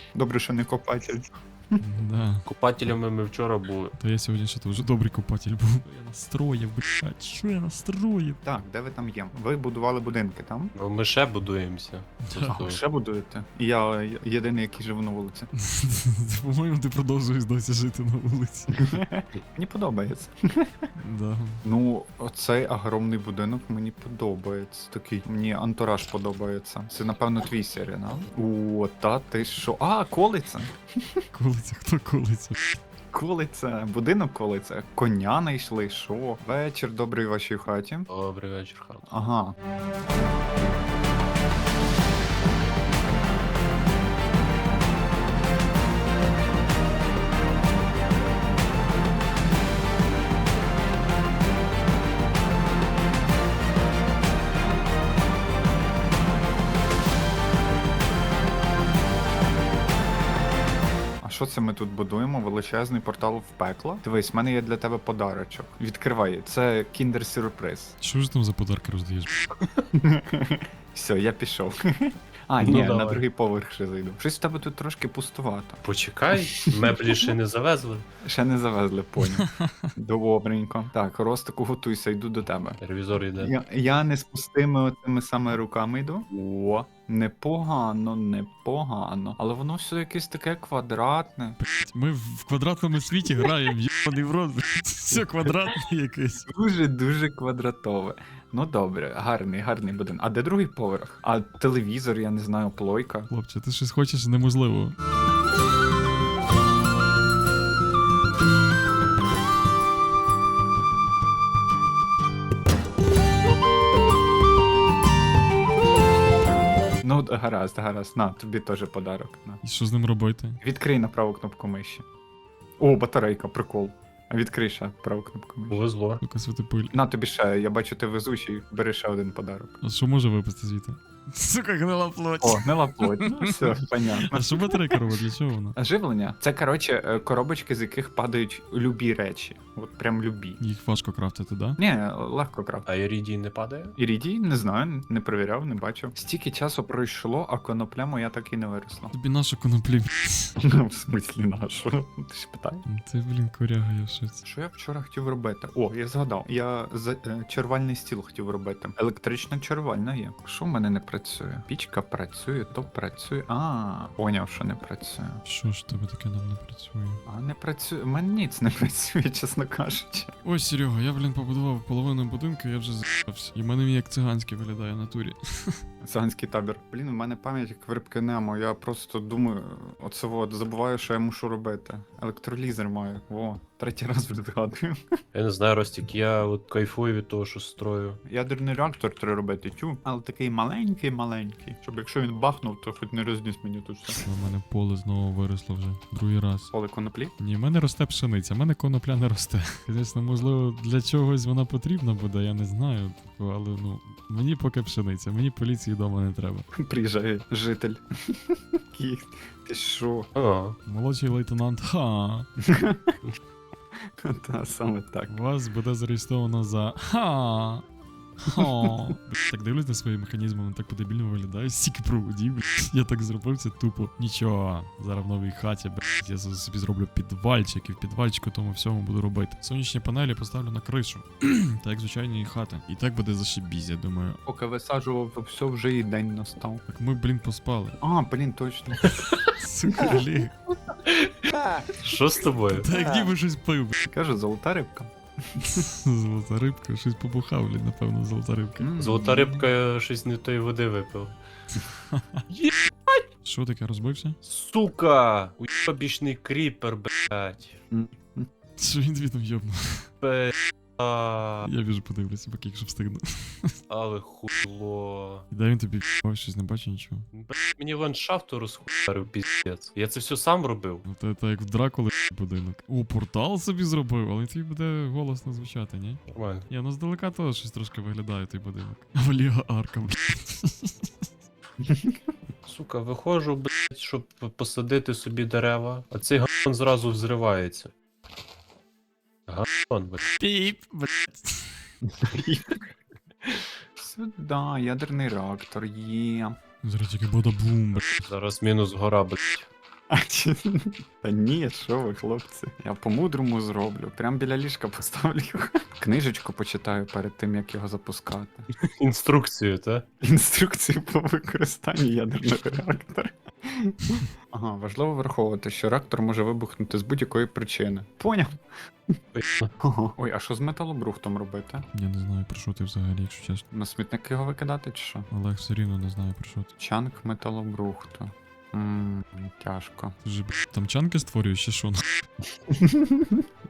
Добре, що не копатель. Да. Купателями ми вчора були. То я сьогодні ще дуже добрий копатель був. Я настроїв, блядь, що я настроїв? Так, де ви там є? Ви будували будинки там? Ну, ми ще будуємося. А, ви ще будуєте? І я єдиний, який живу на вулиці. По-моєму, ти продовжуєш досі жити на вулиці. Мені подобається. Да. Ну, оцей огромний будинок мені подобається. Такий мені антураж подобається. Це, напевно, твій серіал. О, та ти що? А, колиться. Колиться, хто колиться? Колиться, будинок колиться, коня знайшли, що? Вечір добрий в вашій хаті. Добрий вечір, хан. Ага. Будуємо? Величезний портал в пекло? Дивись, в мене є для тебе подарочок. Відкривай, це кіндер-сюрприз. Що ж там за подарки роздаєш? Все, я пішов. А, Ну, ні, на другий поверх ще зайду. Щось в тебе тут трошки пустувато. Почекай, меблі ще не завезли. Ще не завезли поні. Добренько. Так, Ростику, готуйся, йду до тебе. Ревізор йде. Я, я не з пустими оцими саме руками йду. О, непогано, непогано. Але воно все якесь таке квадратне. Ми в квадратному світі граємо, єбаний в рот. Все квадратне якесь. Дуже-дуже квадратове. Ну добре, гарний, гарний будинок. А де другий поверх? А телевізор, я не знаю, плойка. Хлопче, ти щось хочеш неможливо. Гаразд, гаразд. На, тобі теж подарок. На. І що з ним робити? Відкрий на праву кнопку миші. О, батарейка, прикол. А Відкрий ще праву кнопку миші. Повезло. Сука, пиль. На тобі ще, я бачу, ти везучий, бери ще один подарок. А що може випасти звідти? Сука, гнила плоть. О, гнила плоть. Ну, все, понятно. А що батарейка робить? Для чого вона? Живлення це коротше е, коробочки, з яких падають любі речі. От прям любі. Їх важко крафтити, да? Ні, легко крав. А Ірідій не падає? Ірідій, не знаю, не перевіряв, не бачив. Стільки часу пройшло, а конопля моя так і не виросла. Тобі нашу коноплі. Ну, в смислі нашу? Ти ж питай. Ти, блін, коряга, я шиць. Що я вчора хотів робити? О, я згадав. Я за е, червальний стіл хотів робити. Електрична червальна є. Що в мене не працює? Пічка працює, то працює. А, поняв, що не працює. Що ж тебе таке нам не працює? А не працює. У мене ніц не працює, чесно кажучи. Ой, Серега, я, блін, побудував половину будинку, я вже з***вся. І в мене він як циганський виглядає в натурі. Циганський табір. Блін, у мене пам'ять як в рибки Немо. Я просто думаю, оце от забуваю, що я мушу робити. Електролізер маю. Во, третій раз вже згадую. Я не знаю, Ростік, я от кайфую від того, що строю. Ядерний реактор треба робити, тю. Але такий маленький, маленький. Щоб якщо він бахнув, то хоч не розніс мені тут все. У мене поле знову виросло вже другий раз. Поле коноплі? Ні, в мене росте пшениця, в мене конопля не росте. Звісно, можливо, для чогось вона потрібна буде, я не знаю. Типу, але ну, мені поки пшениця, мені поліції вдома не треба. Приїжджає житель. Ти що? Молодший лейтенант, ха! Та саме так. Вас буде зареєстровано за ха. Ха. Так дивлюсь на свої механізми, вони так по-дебільному виглядає. Стільки проводів, блядь. Я так зробив це тупо. Нічого. Зараз в новій хаті, блядь, я собі зроблю підвальчик і в підвальчику тому всьому буду робити. Сонячні панелі поставлю на кришу. так як звичайні хати. І так буде зашибізь, я думаю. Поки висаджував, то все вже і день настав. Так ми, блін, поспали. А, блін, точно. Сука, Олег. що з тобою? Та як ніби щось пив, блядь. Каже, золота рибка. Золота рибка, щось побухав, блін, напевно, золота рибка. Золота рибка щось не тої води випив. Що таке, розбився? Сука! Уйобічний кріпер, блядь. Що він звідом йобнув? Бля. Я біжу подивлюся, поки якщо встигну. Але хуйло. І дай він тобі Ой, щось не бачу нічого. Бля, Мені ландшафту розхуярив, піздець. Я це все сам робив. Ну це так як в Дракули будинок. О, портал собі зробив, але твій буде голосно звучати, ні? Нормально. Ні, ну здалека теж щось трошки виглядає той будинок. А Оліга Арка, блядь. Сука, виходжу, блядь, щоб посадити собі дерева, а цей гамон зразу взривається. Блядь. Піп, блядь. Сюда, ядерний реактор є. Зараз тільки буде бум, блядь. Зараз мінус гора, блядь. А. Та ні, що ви, хлопці. Я по-мудрому зроблю. Прям біля ліжка поставлю. Книжечку почитаю перед тим, як його запускати. Інструкцію, та? Інструкції по використанню ядерного реактора. Ага, важливо враховувати, що реактор може вибухнути з будь-якої причини. Поняв? Ой, а що з металобрухтом робити? Я не знаю, про що ти взагалі, якщо чесно. На смітник його викидати чи що? Олег все рівно не знає про що ти. Чанк металобрухту. Ммм, тяжко. Ти ж, там чанки створюєш чи що?